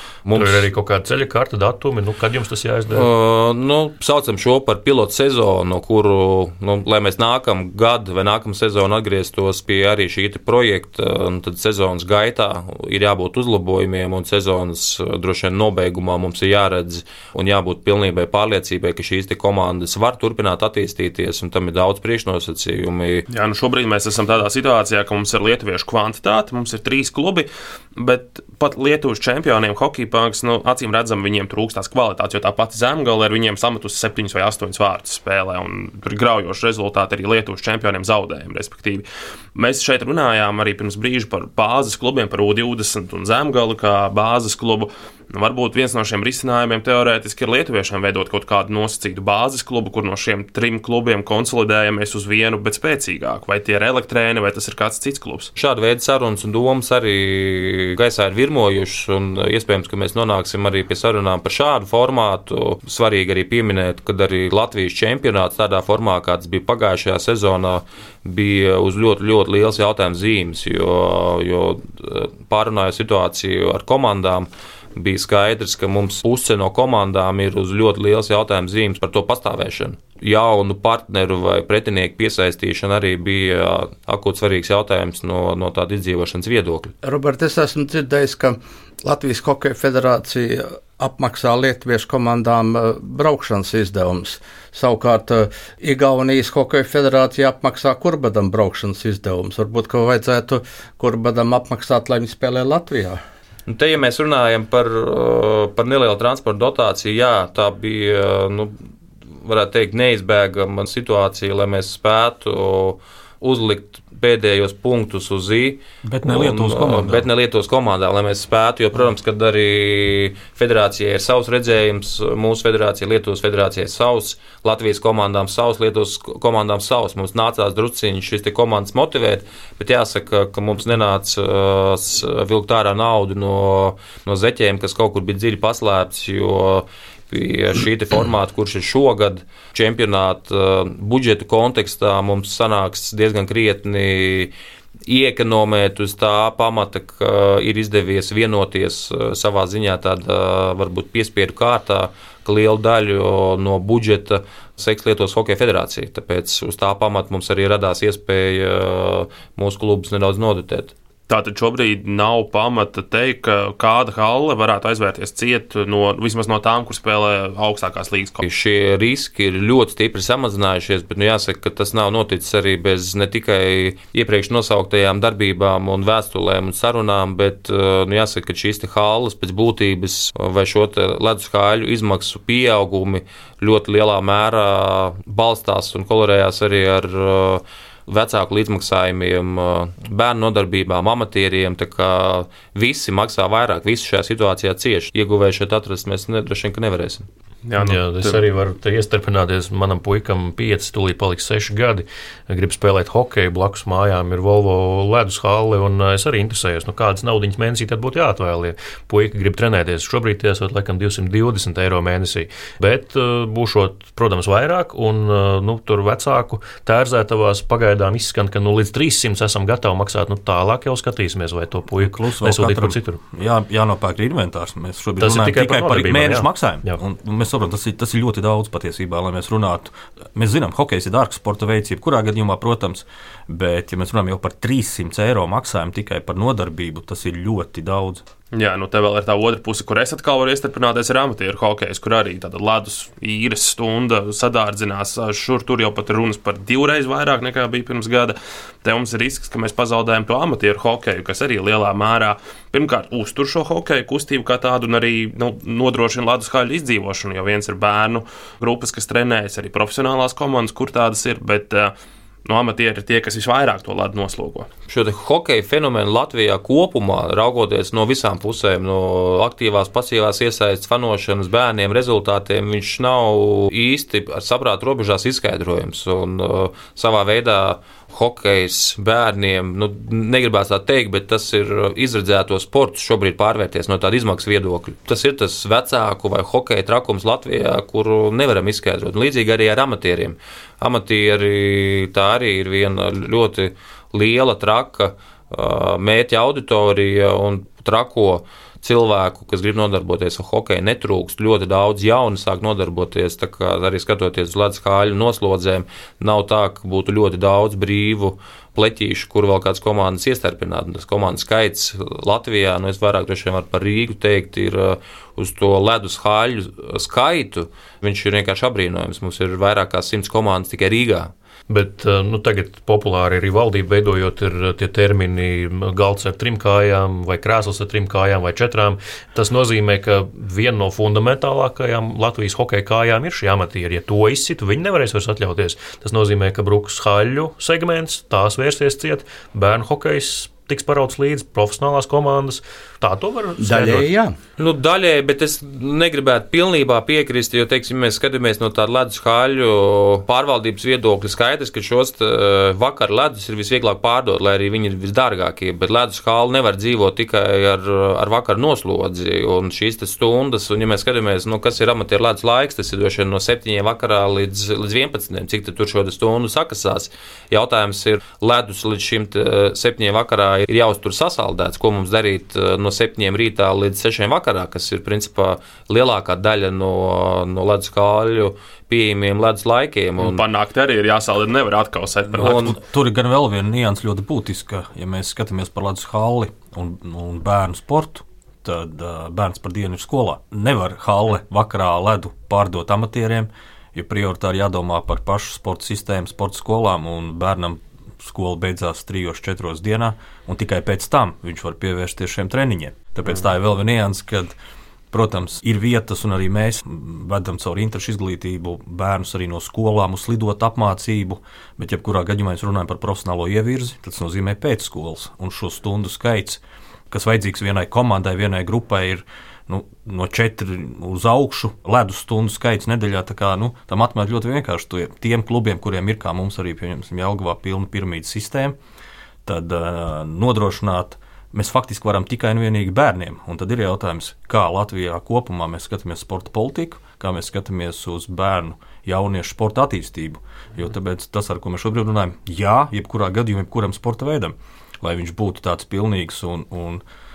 Mums Tur ir arī kaut kāda ceļa karta, datumi, nu, kad jums tas jāizdara. Uh, nu, saucam šo par pilotu sezonu, kuru, nu, lai mēs nākamā gada vai nākamā sezona atgrieztos pie arī šī projekta, tad sezonas gaitā ir jābūt uzlabojumiem, un sezonas droši vien nobeigumā mums ir jāredz un jābūt pilnībai pārliecībai, ka šīs komandas var turpināt attīstīties, un tam ir daudz priekšnosacījumi. Jā, nu šobrīd mēs esam tādā situācijā, ka mums ir lietuviešu kvantitāte, mums ir trīs klubi, bet pat Lietuvas čempioniem hockey Pāngas, nu, acīm redzam, viņiem trūkst tās kvalitātes, jo tā pati zemgale ir viņiem sametusi septiņus vai astoņus vārdus spēlē, un tur graujoši rezultāti arī Lietuvas čempioniem zaudējumi. Respektīvi. Mēs šeit runājām arī pirms brīža par bāzes klubiem, par U20 un zemgali kā bāzes klubu. Nu, varbūt viens no šiem risinājumiem teorētiski ir lietuviešiem veidot kaut kādu nosacītu bāzes klubu, kur no šiem trim klubiem konsolidējamies uz vienu, bet spēcīgāku. Vai tie ir elektrēni, vai tas ir kāds cits klubs? Šāda veida sarunas un domas arī gaisā ir virmojušas, un iespējams, ka mēs nonāksim arī pie sarunām par šādu formātu. Svarīgi arī pieminēt, ka arī Latvijas čempionāts tādā formā, kāds bija pagājušajā sezonā, bija uz ļoti, ļoti liels jautājums zīmes, jo, jo pārunāja situāciju ar komandām bija skaidrs, ka mums puse no komandām ir uz ļoti liels jautājums zīmes par to pastāvēšanu. Jaunu partneru vai pretinieku piesaistīšana arī bija akūts svarīgs jautājums no, no tāda izdzīvošanas viedokļa. Robert, es esmu dzirdējis, ka Latvijas Hokeja federācija apmaksā Lietuviešu komandām braukšanas izdevumus. Savukārt Igaunijas Hokeja federācija apmaksā kurbadam braukšanas izdevumus. Varbūt, ka vajadzētu kurbadam apmaksāt, lai viņi spēlē Latvijā. Nu, te, ja mēs runājam par, uh, par nelielu transporta dotāciju, jā, tā bija, nu, varētu teikt, neizbēgama situācija, lai mēs spētu uzlikt pēdējos punktus uz I. Bet ne Lietuvas komandā. Bet ne Lietuvas komandā, lai mēs spētu, jo, protams, kad arī federācijai ir savs redzējums, mūsu federācija, Lietuvas federācijai ir savs, Latvijas komandām savs, Lietuvas komandām savs. Mums nācās drusciņš šīs komandas motivēt, bet jāsaka, ka mums nenāca uh, vilkt ārā naudu no, no zeķiem, kas kaut kur bija dziļi paslēpts, jo pie šī formāta, kurš ir šogad čempionāta uh, budžeta kontekstā, mums sanāks diezgan krietni iekonomēt uz tā pamata, ka ir izdevies vienoties uh, savā ziņā tādā varbūt piespiedu kārtā, ka lielu daļu no budžeta seks Lietuvas Hokeja federācija. Tāpēc uz tā pamata mums arī radās iespēja uh, mūsu klubus nedaudz nodotēt. Tātad šobrīd nav pamata teikt, ka kāda halle varētu aizvērties ciet no vismaz no tām, kur spēlē augstākās līnijas. Šie riski ir ļoti stipri samazinājušies, bet nu, jāsaka, ka tas nav noticis arī bez ne tikai iepriekš nosauktajām darbībām un vēstulēm un sarunām, bet uh, nu, jāsaka, ka šīs halles pēc būtības vai šo ledus kāļu izmaksu pieaugumi ļoti lielā mērā balstās un kolorējās arī ar uh, vecāku līdzmaksājumiem, bērnu nodarbībām, amatieriem. Visi maksā vairāk, visi šajā situācijā cieši. Ieguvēju šeit atrast mēs droši vien nevarēsim. Jā, nu, jā, es tur... arī varu iestarpināties. Manam puikam, pieci, tūlīt paliks seši gadi. Grib spēlēt hokeju, blakus mājām ir Volvo ledus halle. Es arī interesējos, nu, kādas naudas mēnesī tad būtu jāatvēl. Ja puika grib trenēties. Šobrīd tie esot laikam 220 eiro mēnesī. Bet uh, būšot, protams, vairāk, un uh, nu, tur vecāku tērzētavās pagaidām izskan, ka nu, līdz 300 esam gatavi maksāt. Nu, tālāk jau skatīsimies, vai to puiku nesūtīt kur citur. Jā, jānopērk inventārs. Mēs šobrīd Tas runājam tikai, tikai par, par mēnešu maksājumu. Mēs saprotam, tas ir, tas ir ļoti daudz patiesībā, lai mēs runātu. Mēs zinām, ka hokejs ir dārgs sporta veids, jebkurā gadījumā, protams, bet, ja mēs runājam jau par 300 eiro maksājumu tikai par nodarbību, tas ir ļoti daudz. Jā, nu te vēl ir tā otra puse, kur es atkal varu iestrādāties ar amatieru hokeju, kur arī tāda ledus īres stunda sadārdzinās. Šur tur jau pat runas par divreiz vairāk nekā bija pirms gada. Te mums ir risks, ka mēs pazaudējam to amatieru hokeju, kas arī lielā mērā pirmkārt uztur šo hokeju kustību kā tādu un arī nu, nodrošina ledus kāļu izdzīvošanu. Jo viens ir bērnu grupas, kas trenējas, arī profesionālās komandas, kur tādas ir. Bet, uh, no amatieri ir tie, kas visvairāk to ladu noslogo. Šo hokeja fenomenu Latvijā kopumā, raugoties no visām pusēm, no aktīvās, pasīvās iesaistas, fanošanas, bērniem, rezultātiem, viņš nav īsti ar saprātu robežās izskaidrojams. Un, uh, savā veidā hokejs bērniem, nu, negribās tā teikt, bet tas ir izredzēto sports šobrīd pārvērties no tāda izmaksu viedokļa. Tas ir tas vecāku vai hokeja trakums Latvijā, kuru nevaram izskaidrot. Līdzīgi arī ar amatieriem. Amatieri tā arī ir viena ļoti liela, traka mērķa auditorija un trako cilvēku, kas grib nodarboties ar hokeju, netrūkst. Ļoti daudz jaunu sāk nodarboties. Arī skatoties uz ledus kāļu noslodzēm, nav tā, ka būtu ļoti daudz brīvu pleķīšu, kur vēl kādas komandas iestarpināt. Tas komandas skaits Latvijā, nu es vairāk droši vien varu par Rīgu teikt, ir uh, uz to ledus hāļu skaitu. Viņš ir vienkārši apbrīnojams. Mums ir vairāk kā simts komandas tikai Rīgā. Bet eh, nu, tagad populāri arī valdība veidojot ir eh, tie termini galds ar trim kājām, vai krēsls ar trim kājām, vai četrām. Tas nozīmē, ka viena no fundamentālākajām Latvijas hokeja kājām ir šie amatieri. Ja to izsitu, viņi nevarēs vairs atļauties. Tas nozīmē, ka bruks haļu segments, tās vērsies ciet, bērnu hokejs tiks parauts līdzi profesionālās komandas. Tā to var daļēji, jā. Nu, daļēji, bet es negribētu pilnībā piekrist, jo, teiksim, mēs skatāmies no tāda ledus kāļu pārvaldības viedokļa. Skaidrs, ka šos vakar ledus ir visvieglāk pārdot, lai arī viņi ir visdārgākie, bet ledus kāli nevar dzīvot tikai ar, ar vakar noslodzi un šīs stundas. Un, ja mēs skatāmies, nu, kas ir amatieru ledus laiks, tas ir došana no 7 vakarā līdz, līdz 11. Cik tur šo stundu sakasās? Jautājums ir, ledus līdz šim 7 vakarā ir jāuztur sasaldēts, ko mums darīt eh, no 7 rītā līdz 6 vakarā, kas ir principā lielākā daļa no, no ledus kāļu pieejamiem ledus laikiem. Un, un panākt arī ir jāsaldē, nevar atkausēt nakti. Tur ir gan vēl viena nianses ļoti būtiska, ja mēs skatāmies par ledus halli un, un bērnu sportu. Tad uh, bērns par dienu ir skolā. Nevar halle vakarā ledu pārdot amatieriem, jo prioritāri jādomā par pašu sporta sistēmu, sporta skolām un bērnam skola beidzās trijos, četros dienā, un tikai pēc tam viņš var pievērsties šiem treniņiem. Tāpēc tā ir vēl viena nianses, kad Protams, ir vietas, un arī mēs vedam caur interešu izglītību bērnus arī no skolām uz lidot apmācību, bet jebkurā gadījumā mēs runājam par profesionālo ievirzi, tas nozīmē pēcskolas un šo stundu skaits, kas vajadzīgs vienai komandai, vienai grupai, ir nu, no 4 uz augšu. Ledus stundu skaits nedēļā. Kā, nu, tā matemātika ļoti vienkārši. Tiem klubiem, kuriem ir kā mums arī, piemēram, Jelgavā pilna piramīdas sistēma, tad uh, nodrošināt mēs faktiski varam tikai un vienīgi bērniem. Un tad ir jautājums, kā Latvijā kopumā mēs skatāmies sporta politiku, kā mēs skatāmies uz bērnu, jauniešu sporta attīstību. Jo tas, ar ko mēs šobrīd runājam, jā, jebkurā gadījumā, jebkuram sporta veidam, lai viņš būtu tāds pilnīgs un, un